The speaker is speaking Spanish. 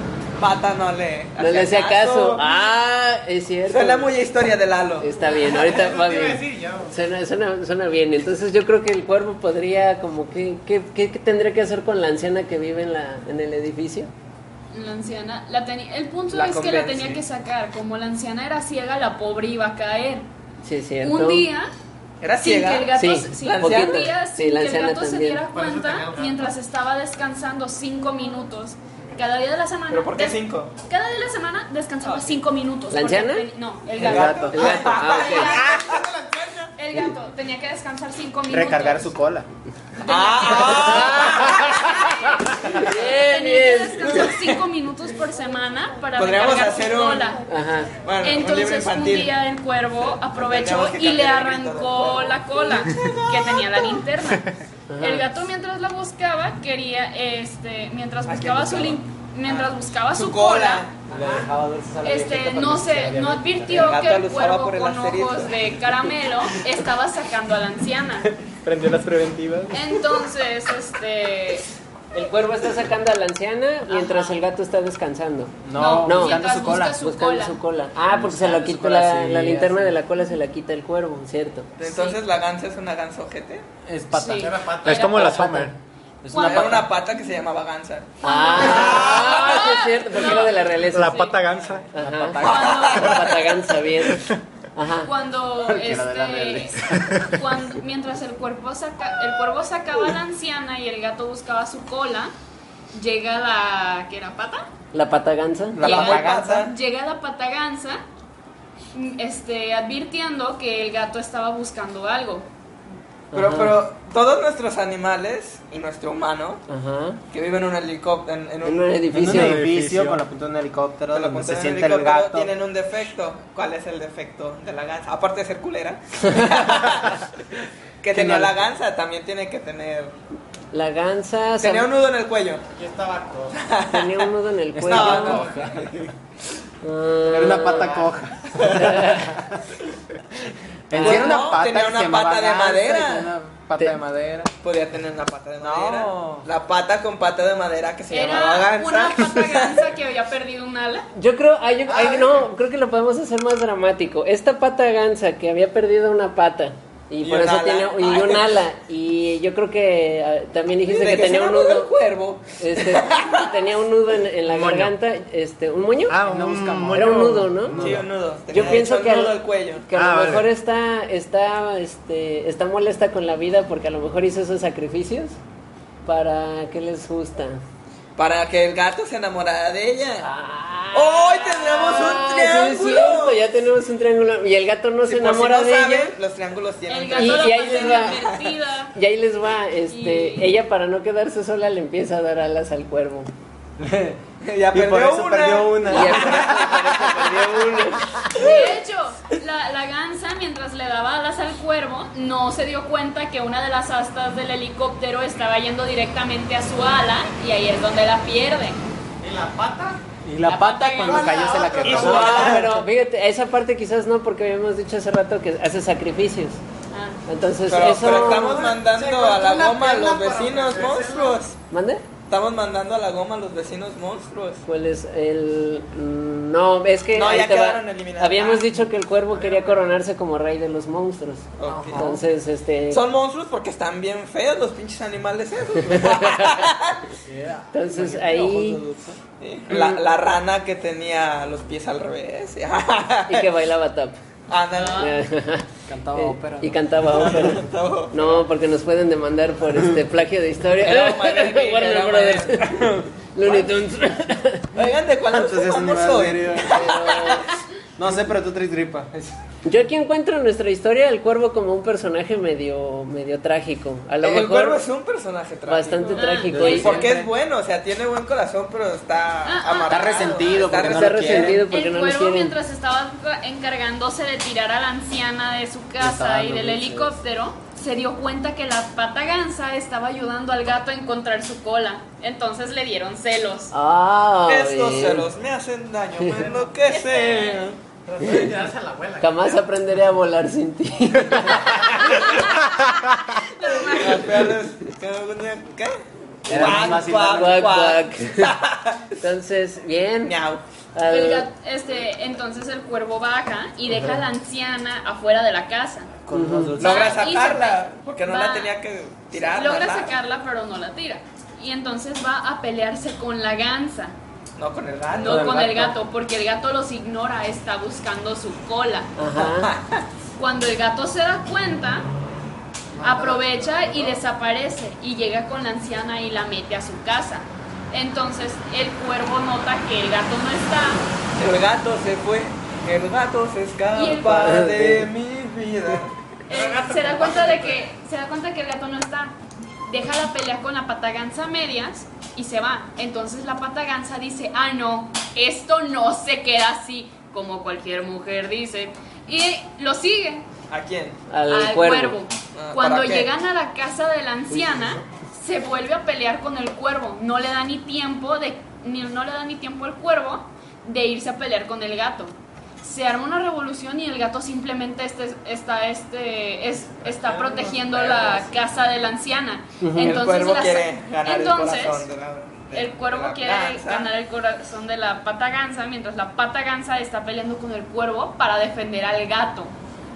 pata no le No le hacía caso. Ah, es cierto. Suena muy a historia de Lalo. Está bien, ahorita va Te iba a bien. decir, ya. Suena, suena, suena bien, entonces yo creo que el cuervo podría como que, ¿qué, qué, qué tendría que hacer con la anciana que vive en, la, en el edificio? La anciana, la teni- el punto La es que la convence. tenía que sacar. Como la anciana era ciega, la pobre iba a caer. Sí, es cierto. Un día, Era sin que el ciega. gato, Sí, sí, la un anciana. día, Sí, sin la que el anciana gato se también. diera Por eso tenía cuenta, un gato. mientras estaba descansando cinco minutos cada día de la semana. ¿Pero por qué des- cinco? Cada día de la semana descansaba cinco minutos. ¿La porque anciana? ten- No, el El gato. gato. El gato. Ah, El gato tenía que descansar cinco minutos. Recargar su cola. Ah, ok. Bien, Tenía que bien. descansar cinco minutos por semana para Podríamos recargar hacer su un- cola. Ajá. Bueno, un libro Entonces un infantil. día el cuervo aprovechó Tendríamos que y le cambiar el grito del arrancó cuervo. la cola que tenía la linterna. El gato mientras la buscaba quería este mientras ¿A quién buscaba su buscaba? lin- mientras buscaba Ah. Su su cola. cola Le dejaba dulces a la este viejita no porque se había no metido. advirtió El gato que el lo usaba cuervo por el con asterisco. ojos de caramelo estaba sacando a la anciana. Prendió las preventivas. Entonces, este El cuervo está sacando a la anciana mientras Ajá. el gato está descansando. No, No, no. buscando mientras su cola. buscas su buscando cola. su cola. Ah, porque se Buscando lo su quita cola, la, sí, la linterna así. de la cola, se la quita el cuervo, ¿cierto? Entonces la gansa es una gansa ojete. Es pata. Sí. Era pata. Es como la pata. Summer. Es Era una pata. una pata que se llamaba gansa. Ah, sí es cierto, porque era de la realeza. La pata gansa. Ajá. La pata. La Cuando, pataganza, bien. Ajá. cuando Porque era de la este cuando, mientras el cuervo saca el cuervo sacaba a la anciana y el gato buscaba su cola, llega la que era pata, La pataganza. La Llega- pataganza. llega la pataganza mm, este advirtiendo que el gato estaba buscando algo. Pero, Ajá. pero todos nuestros animales y nuestro humano Ajá. que viven en un helicóptero, en, en un, En un En un edificio. edificio edificio. con la punta de un helicóptero con la donde punta se de un sienta el helicóptero, gato. tienen un defecto. ¿Cuál es el defecto de la gansa? Aparte de ser culera. que tenía no- la gansa, también tiene que tener. La ganza sab- Tenía un nudo en el cuello. Aquí estaba coja. tenía un nudo en el cuello. Estaba coja. Ah. Era una pata coja. En sí Pues era una no, pata tenía que una se llamaba pata de gansa, madera. y tenía Una pata Te- de madera. Podía tener una pata de madera. No. La pata con pata de madera que se llamaba Era gansa. una pataganza que había perdido un ala. Yo creo, ay, yo- ay, no, creo que lo podemos hacer más dramático. Esta pata gansa que había perdido una pata y, Y por un eso ala. tiene y Ay. un ala y yo creo que ah, también dijiste Desde que que, tenía se un enamoró del nudo, cuervo. este, tenía un nudo en, en la Un moño. garganta, este, un moño. Ah, No un, buscamos. Era un nudo, ¿no? Sí, un nudo. Tenía Yo pienso hecho que un nudo al, al cuello. que a Ah, lo vale. mejor está, está, este, está molesta con la vida porque a lo mejor hizo esos sacrificios para que les gusta. Para que el gato se enamorara de ella. ¡Hoy tendremos un Ah, Sí, triángulo! es cierto, ya tenemos un triángulo. Y el gato no Si se por si enamora no de saben, ella. Los triángulos tienen El Y- gato y la ahí les va. pasó divertida. Y ahí les va, este, Y- ella para no quedarse sola le empieza a dar alas al cuervo. Ya y por perdió eso una. perdió una. Y al cuervo le perdió uno. De hecho, la, la gansa, mientras le daba alas al cuervo, no se dio cuenta que una de las astas del helicóptero estaba yendo directamente a su ala y ahí es donde la pierde. ¿Y la pata? Y la pata cuando cayó se la Ah, quebró. pero fíjate, esa parte quizás no, porque habíamos dicho hace rato que hace sacrificios. Ah, Entonces, Pero, eso. pero estamos Se mandando cortó a la la goma a pierna para los pues vecinos ofrecérselo. monstruos. ¿Mande? Estamos mandando a la goma a los vecinos monstruos. ¿Cuál es el.? mm, No, es que. No, ahí ya te va. quedaron eliminados. Habíamos Ah. dicho que el cuervo quería coronarse como rey de los monstruos. Ok. Entonces, este. Son monstruos porque están bien feos los pinches animales esos. güey. Entonces, ahí. Sí. la, la rana que tenía los pies al revés. Y Ah. que bailaba tap. Ándale. Cantaba Eh, ópera. Y ¿no? cantaba ópera. Todo. No, porque nos pueden demandar por este plagio de historia. Era Omar Baby, Warner era Brothers. Looney Tunes. Oigan, ¿de cuándo Entonces no fumamos me hoy? serio, No sé, pero tú traes gripa. Yo aquí encuentro en nuestra historia al cuervo como un personaje medio, medio trágico. A lo el mejor cuervo es un personaje trágico. bastante Ah, trágico. sí, y- Porque es Siempre. bueno, o sea, tiene buen corazón, pero Ah, está ah. amargado. Está resentido Está porque no está lo quieren. resentido porque El no nos cuervo, quieren. mientras estaba encargándose de tirar a la anciana de su casa Estaba y del dando besos. helicóptero, se dio cuenta que la pata gansa estaba ayudando al gato a encontrar su cola. Entonces le dieron celos. Ah, Estos bien. celos me hacen daño, me enloquecen. Trató de tirarse a la abuela. Jamás aprenderé a volar sin ti. Las peores que algún día- ¿Qué? Era Cuac, más y cuac, Cuac, cuac. cuac. Entonces, bien. Miau. Al- El gat- este, entonces el cuervo baja y deja a la anciana afuera de la casa. Con los dulces. Logra y se sacarla, fue. porque no Va. la tenía que tirar. Logra matar. sacarla, pero no la tira. Y entonces va a pelearse con la gansa, No con el gato. no del con el gato. gato, porque el gato los ignora, está buscando su cola. Ajá. Cuando el gato se da cuenta, aprovecha y desaparece y llega con la anciana y la mete a su casa. Entonces el cuervo nota que el gato no está El gato se fue. El gato se Y escapa el- de mi vida. Eh, se da cuenta de que se da cuenta que el gato no está deja la pelea con la pataganza a medias y se va entonces la pataganza dice ah no esto no se queda así como cualquier mujer dice y lo sigue ¿A quién? Al, al cuervo. cuervo. Ah, Cuando ¿para qué? llegan a la casa de la anciana, se vuelve a pelear con el cuervo. No le da ni tiempo de ni- no le da ni tiempo al cuervo de irse a pelear con el gato. se arma una revolución y el gato simplemente este, está, este, es, está protegiendo la casa de la anciana. el cuervo la- quiere ganar entonces, el corazón de la- de- el de cuervo la quiere danza. ganar el corazón de la pata gansa, mientras la pata gansa está peleando con el cuervo para defender al gato.